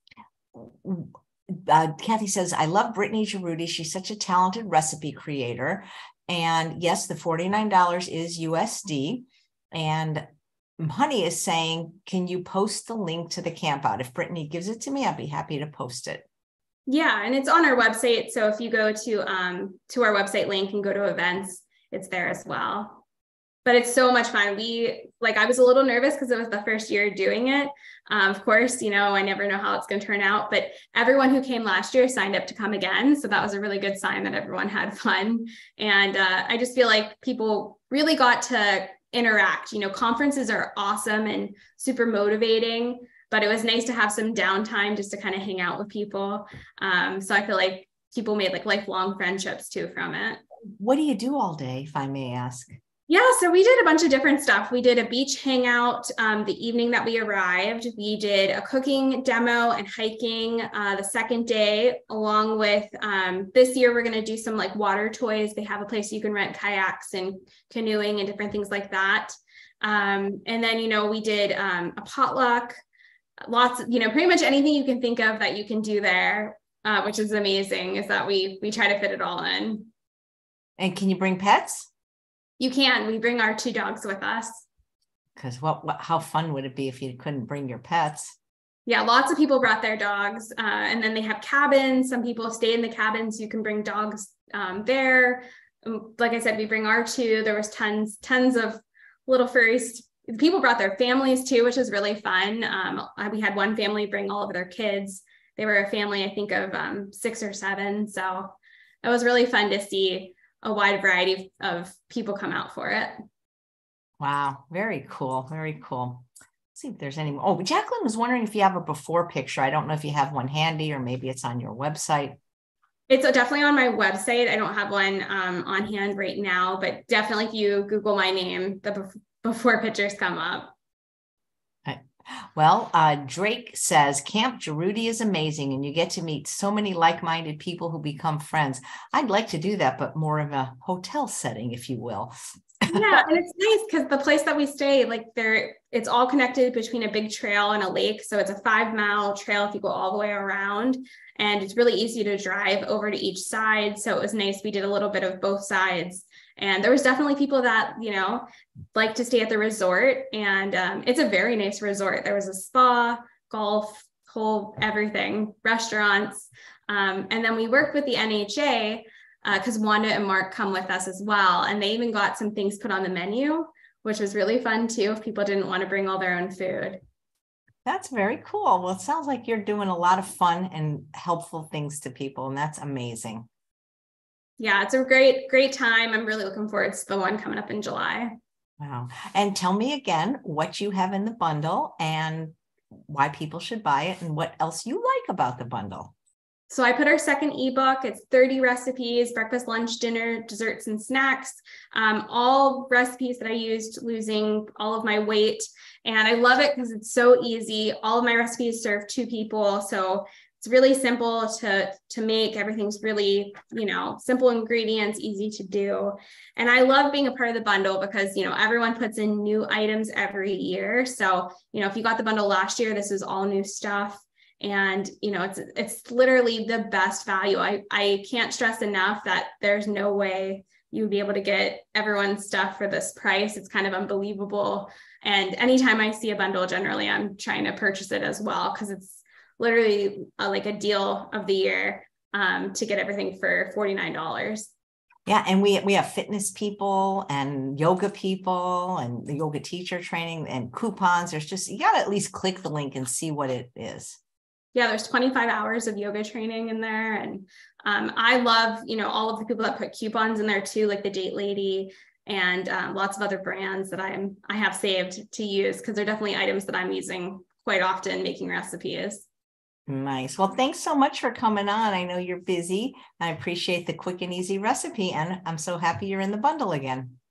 Uh, Kathy says, I love Brittany Jaroudi. She's such a talented recipe creator. And yes, the $49 is USD. And Honey is saying, can you post the link to the camp out? If Brittany gives it to me, I'd be happy to post it. Yeah, and it's on our website. So if you go to um, to our website link and go to events, it's there as well but it's so much fun. We like I was a little nervous because it was the first year doing it. Um, of course, you know I never know how it's going to turn out, but everyone who came last year signed up to come again, so that was a really good sign that everyone had fun. And uh, I just feel like people really got to interact. You know, conferences are awesome and super motivating, but it was nice to have some downtime just to kind of hang out with people. Um, so I feel like people made like lifelong friendships too from it. What do you do all day, if I may ask? Yeah, so we did a bunch of different stuff. We did a beach hangout um, the evening that we arrived. We did a cooking demo and hiking uh, the second day, along with um, this year, we're going to do some like water toys. They have a place you can rent kayaks and canoeing and different things like that. Um, and then, you know, we did um, a potluck, lots of, you know, pretty much anything you can think of that you can do there, uh, which is amazing, is that we we try to fit it all in. And can you bring pets? You can. We bring our two dogs with us. Because what, what, how fun would it be if you couldn't bring your pets? Yeah, lots of people brought their dogs, uh, and then they have cabins. Some people stay in the cabins. You can bring dogs um, there. Um, like I said, we bring our two. There was tons, tons of little furries. People brought their families too, which is really fun. Um, we had one family bring all of their kids. They were a family, I think, of um, six or seven. So it was really fun to see a wide variety of people come out for it. Wow, very cool. Very cool. Let's see if there's any. Oh, Jacqueline was wondering if you have a before picture. I don't know if you have one handy or maybe it's on your website. It's definitely on my website. I don't have one um, on hand right now, but definitely if you Google my name, the before pictures come up. Well, uh, Drake says Camp Jaroudi is amazing, and you get to meet so many like-minded people who become friends. I'd like to do that, but more of a hotel setting, if you will. yeah, and it's nice because the place that we stay, like there, it's all connected between a big trail and a lake. So it's a five-mile trail if you go all the way around, and it's really easy to drive over to each side. So it was nice. We did a little bit of both sides and there was definitely people that, you know, like to stay at the resort. And um, it's a very nice resort. There was a spa, golf, whole everything, restaurants. Um, and then we worked with the NHA because uh, Wanda and Mark come with us as well. And they even got some things put on the menu, which was really fun too if people didn't want to bring all their own food. That's very cool. Well, it sounds like you're doing a lot of fun and helpful things to people, and that's amazing yeah, it's a great, great time. I'm really looking forward to the one coming up in July. Wow. And tell me again what you have in the bundle and why people should buy it and what else you like about the bundle. So I put our second ebook. It's 30 recipes, breakfast, lunch, dinner, desserts, and snacks. Um, all recipes that I used losing all of my weight. And I love it because it's so easy. All of my recipes serve two people. So it's really simple to to make. Everything's really you know simple ingredients easy to do. And i love being a part of the bundle because you know everyone puts in new items every year. So you know if you got the bundle last year this is all new stuff. And you know it's it's literally the best value. I i can't stress enough that there's no way you would be able to get everyone's stuff for this price. It's kind of unbelievable. And anytime i see a bundle generally i'm trying to purchase it as well because it's literally uh, like a deal of the year um, to get everything for $49. Yeah, and we we have fitness people and yoga people and the yoga teacher training and coupons. There's just you got to at least click the link and see what it is. Yeah, there's 25 hours of yoga training in there, and um, I love you know all of the people that put coupons in there too, like the Date Lady and um, lots of other brands that I'm I have saved to use because they're definitely items that I'm using quite often making recipes. Nice. Well, thanks so much for coming on. I know you're busy. I appreciate the quick and easy recipe, and I'm so happy you're in the bundle again.